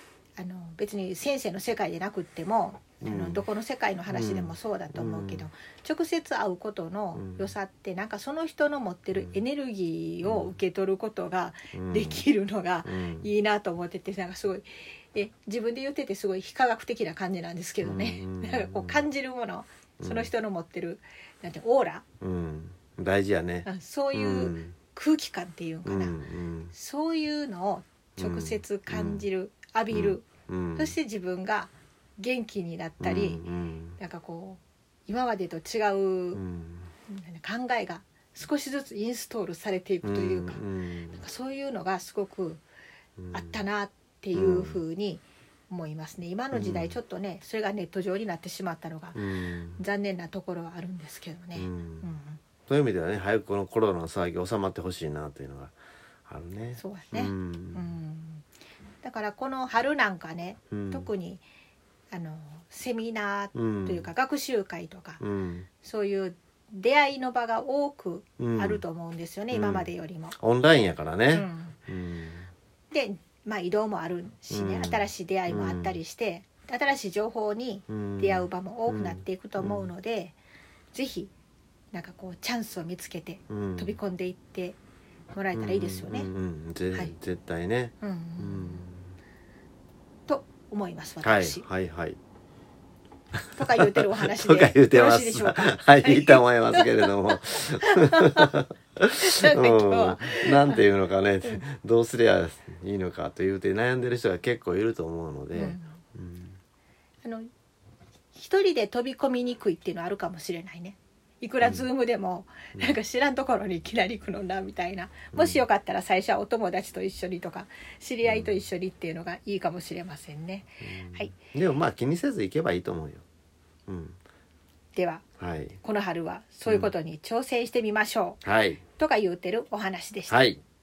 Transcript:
あの別に先生の世界でなくっても、あうのんどこの世界の話でもそうだと思うけど、うん直接会うことの良さって、なんかその人の持ってるエネルギーを受け取ることがうんできるのがうんいいなと思っててなんかすごいえ自分で言っててすごい非科学的な感じなんですけどね、うんなんかこう感じるものうんその人の持ってるなんてオーラうん大事やねあそういうう空気感っていうんかうな、んうんそういうのを直接感じる、浴びる、うんそして自分が元気になったり、うんなんかこう今までと違う、うんうんなんか考えが少しずつインストールされていくというか,、んなんかそういうのがすごくうんあったなっていうふうに思いますね今の時う代んちょっとねそれがネット上になってしまったのがうん残念なところはあるんですけどねう。うんんそういう意味ではね早くこのコロナの騒ぎ収まってほしいなというのがあるねそうですねんうんだからこの春なんかねうん特にあのセミナーうんというか学習会とかうんそういう出会いの場が多くうんあると思うんですよね、うん今までよりも。オンラインやからうね、んうんで、まあ、移動もあるしね、うん新しい出会いもあったりして、新しい情報にうん出会う場も多くなっていくと思うので、ぜひなんかこうチャンスを見つけてうん飛び込んでいってもらえたらいいですよね。ううんんうんうんぜはい絶対ね、うん、と思いますはい私、はいはいとか言うてるお話 とでか言うてまよろしいですしょうか。はいいいと思いますけれど もなんで今日はうん、なんていうのかねどうすりゃいいのかというて悩んでる人が結構いると思うので、うんうんあの一人で飛び込みにくいっていうのはあるかもしれないねいくらズームでも、なんか知らんところにいきなり行くのなみたいな、もしよかったら最初はお友達と一緒にとか知り合いと一緒にっていうのがいいかもしれませんね、はいでもまあ気にせず行けばいいと思うよ。うん、でははいこの春はそういうことに挑戦してみましょう、はいとか言うてるお話でした、はい